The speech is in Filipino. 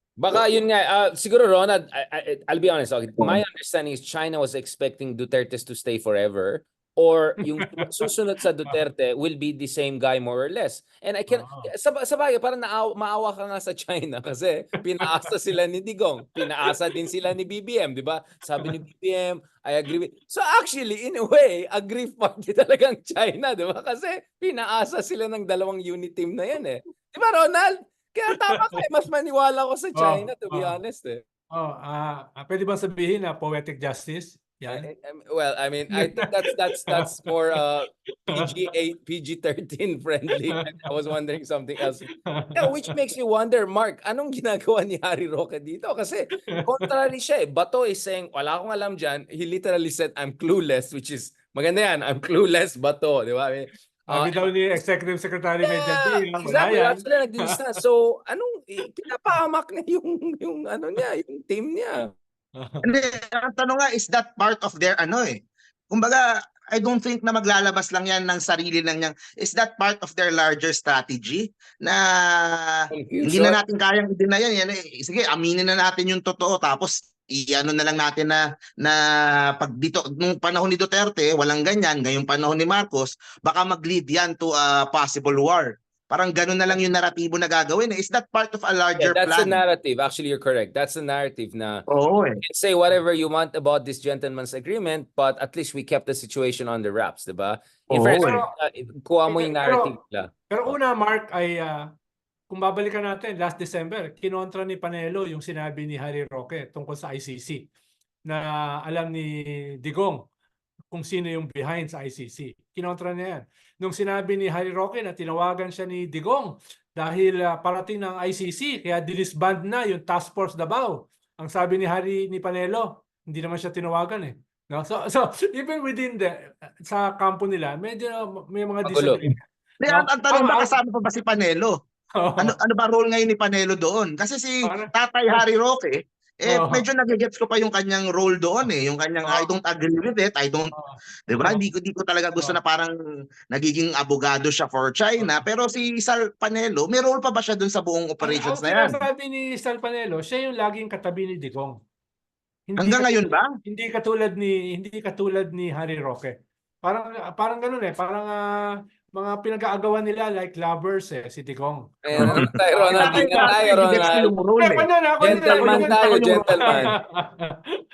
Baka yun nga, uh, siguro Ronald, I, I, I'll be honest, okay, my understanding is China was expecting Duterte's to stay forever or yung susunod sa Duterte will be the same guy more or less. And I can, Ah. sa, sa bagay, parang naaw, maawa ka nga sa China kasi pinaasa sila ni Digong, pinaasa din sila ni BBM, di ba? Sabi ni BBM, I agree with... So actually, in a way, agree party talagang China, di ba? Kasi pinaasa sila ng dalawang unit team na yan eh. Di ba Ronald? Kaya tama ka eh, mas maniwala ko sa China to be oh. honest eh. Oh, ah, ah, pwede bang sabihin na poetic justice? Yan. I- I- Well, I mean, I think that's that's that's more uh PG-8, PG-13 friendly. I was wondering something else. Yeah, which makes me wonder, Mark, anong ginagawa ni Harry Roque dito? Kasi contrary siya eh. Bato is saying, wala akong alam dyan. He literally said, I'm clueless, which is, maganda yan, I'm clueless, Bato, di ba? I mean, Sabi uh, daw ni Executive Secretary Yeah, Medialdea, wala exactly. yan. Lahat sila nag-discuss. So, anong, eh, pinapahamak na yung, yung ano niya, yung team niya. hindi ang tanong nga is that part of their ano eh. Kumbaga I don't think na maglalabas lang yan ng sarili lang niyang is that part of their larger strategy na hindi na natin kayang i-deny yan. yan eh. Sige, aminin na natin yung totoo tapos i-ano na lang natin na na pag dito nung panahon ni Duterte walang ganyan ngayong panahon ni Marcos baka mag-lead yan to a possible war parang ganun na lang yung naratibo na gagawin eh. is that part of a larger Yeah, that's the plan narrative. Actually, you're correct. That's the narrative na oo eh you can say whatever you want about this gentleman's agreement, but at least we kept the situation on the wraps, diba? In Oo fairness, eh. uh, kuha mo yung Pero- narrative nila. Pero una, Mark, ay ah, kung babalikan natin, last December, kinontra ni Panelo yung sinabi ni Harry Roque tungkol sa ICC na alam ni Digong kung sino yung behind sa ICC. Kinontra niya yan. Nung sinabi ni Harry Roque na tinawagan siya ni Digong dahil ah, parating ng ICC, kaya dinisband na yung Task Force Davao. Ang sabi ni Harry ni Panelo, hindi naman siya tinawagan eh. No? So, so even within the, sa kampo nila, medyo may mga disagreement. Hindi, ang, ang tanong Ah, ba ah. kasama pa ba si Panelo? Oo. Ano ano ba role ngayon ni Panelo doon? Kasi si Parang- Tatay Harry Roque, eh Oo. medyo nagigets ko pa yung kanyang role doon eh, yung kanyang I Oo. don't agree with it, I don't, Oo. 'di ba? Hindi ko hindi ko talaga gusto Oo. na parang nagiging abogado siya for China, pero si Sal Panelo, may role pa ba siya doon sa buong operations Ang na yan? sinasabi ni Sal Panelo, siya yung laging katabi ni Digong. Hindi Hanggang ngayon ba? Hindi katulad ni hindi katulad ni Harry Roque. Parang parang ganoon eh, parang ah, mga pinag-aagawan nila like lovers eh si. Ayan naman tayo, Ronald. Tingnan tayo, Ronald. Eh, Gentleman tayo, gentleman.